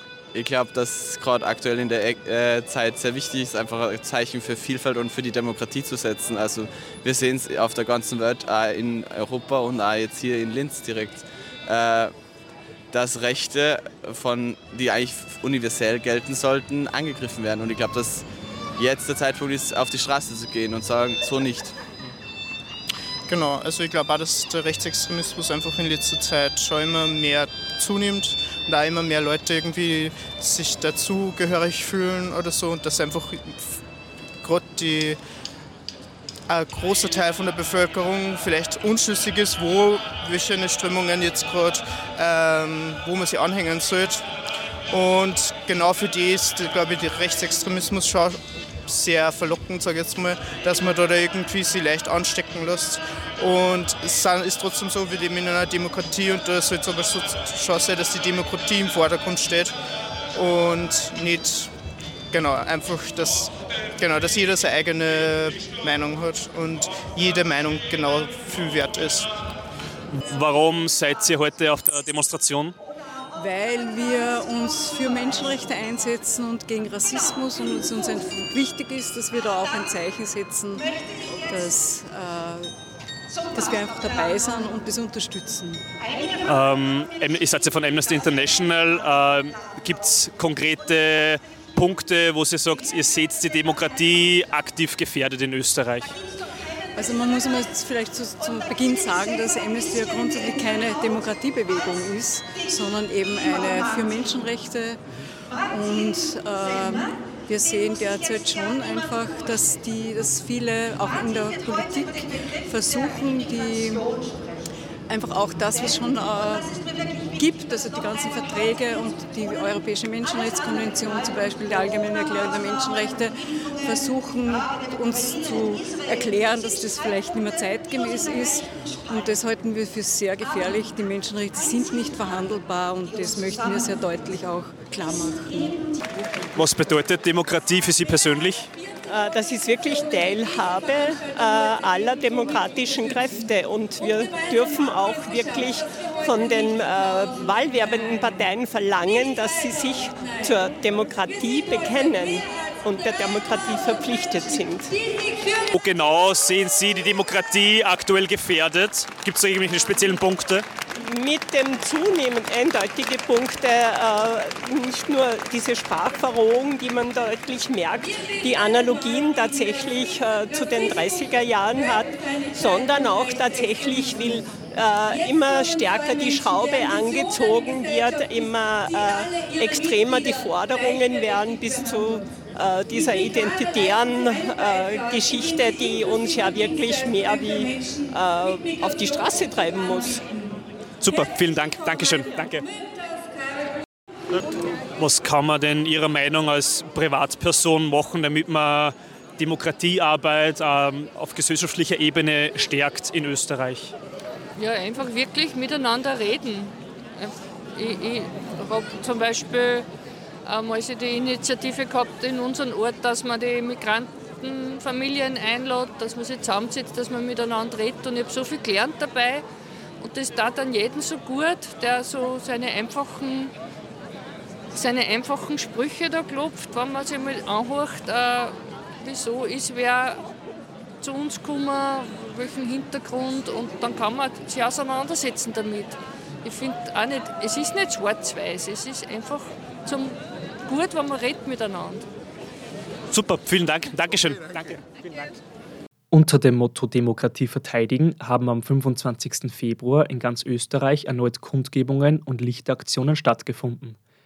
Ich glaube, dass gerade aktuell in der äh, Zeit sehr wichtig ist, einfach ein Zeichen für Vielfalt und für die Demokratie zu setzen. Also wir sehen es auf der ganzen Welt, auch in Europa und auch jetzt hier in Linz direkt, äh, dass Rechte, von, die eigentlich universell gelten sollten, angegriffen werden. Und ich glaube, dass jetzt der Zeitpunkt ist, auf die Straße zu gehen und sagen, so nicht. Genau, also ich glaube auch, dass der Rechtsextremismus einfach in letzter Zeit schon immer mehr zunimmt und auch immer mehr Leute irgendwie sich dazugehörig fühlen oder so und dass einfach gerade die ein großer Teil von der Bevölkerung vielleicht unschlüssig ist, wo welche Strömungen jetzt gerade, ähm, wo man sie anhängen sollte. Und genau für die ist, glaube ich, der Rechtsextremismus schon sehr verlockend, sage ich jetzt mal, dass man da irgendwie sie leicht anstecken lässt. Und es ist trotzdem so, wir leben in einer Demokratie und da soll es aber schon sein, dass die Demokratie im Vordergrund steht und nicht, genau, einfach, dass, genau, dass jeder seine eigene Meinung hat und jede Meinung genau viel wert ist. Warum seid ihr heute auf der Demonstration? Weil wir uns für Menschenrechte einsetzen und gegen Rassismus und es uns wichtig ist, dass wir da auch ein Zeichen setzen, dass, äh, dass wir einfach dabei sind und das unterstützen. Ähm, ihr seid ja von Amnesty International. Ähm, Gibt es konkrete Punkte, wo Sie sagt, ihr seht die Demokratie aktiv gefährdet in Österreich? Also man muss immer vielleicht zu, zum Beginn sagen, dass Amnesty ja grundsätzlich keine Demokratiebewegung ist, sondern eben eine für Menschenrechte. Und äh, wir sehen derzeit schon einfach, dass, die, dass viele auch in der Politik versuchen, die einfach auch das, was schon äh, gibt, also die ganzen Verträge und die Europäische Menschenrechtskonvention zum Beispiel, die Allgemeine Erklärung der Menschenrechte, versuchen uns zu erklären, dass das vielleicht nicht mehr zeitgemäß ist. Und das halten wir für sehr gefährlich. Die Menschenrechte sind nicht verhandelbar und das möchten wir sehr deutlich auch klar machen. Was bedeutet Demokratie für Sie persönlich? Äh, das ist wirklich Teilhabe äh, aller demokratischen Kräfte und wir dürfen auch wirklich von den äh, wahlwerbenden Parteien verlangen, dass sie sich zur Demokratie bekennen und der Demokratie verpflichtet sind. Wo genau sehen Sie die Demokratie aktuell gefährdet? Gibt es da irgendwelche speziellen Punkte? mit dem zunehmend eindeutige Punkte, äh, nicht nur diese Sprachverrohung, die man deutlich merkt, die Analogien tatsächlich äh, zu den 30er Jahren hat, sondern auch tatsächlich will äh, immer stärker die Schraube angezogen wird, immer äh, extremer die Forderungen werden bis zu äh, dieser identitären äh, Geschichte, die uns ja wirklich mehr wie äh, auf die Straße treiben muss. Super, vielen Dank. Dankeschön. Danke. Was kann man denn Ihrer Meinung als Privatperson machen, damit man Demokratiearbeit ähm, auf gesellschaftlicher Ebene stärkt in Österreich? Ja, einfach wirklich miteinander reden. Ich, ich habe zum Beispiel einmal die Initiative gehabt in unserem Ort, dass man die Migrantenfamilien einlädt, dass man sich zusammensetzt, dass man miteinander redet. Und ich habe so viel gelernt dabei. Und das tat dann jeden so gut, der so seine einfachen, seine einfachen Sprüche da klopft, wenn man sich mal anhört, äh, wieso ist wer zu uns gekommen, welchen Hintergrund und dann kann man sich auseinandersetzen damit. Ich finde auch nicht, es ist nicht schwarz-weiß, es ist einfach zum gut, wenn man redet miteinander. Super, vielen Dank. Dankeschön. Danke. Vielen Dank. Unter dem Motto Demokratie verteidigen haben am 25. Februar in ganz Österreich erneut Kundgebungen und Lichtaktionen stattgefunden.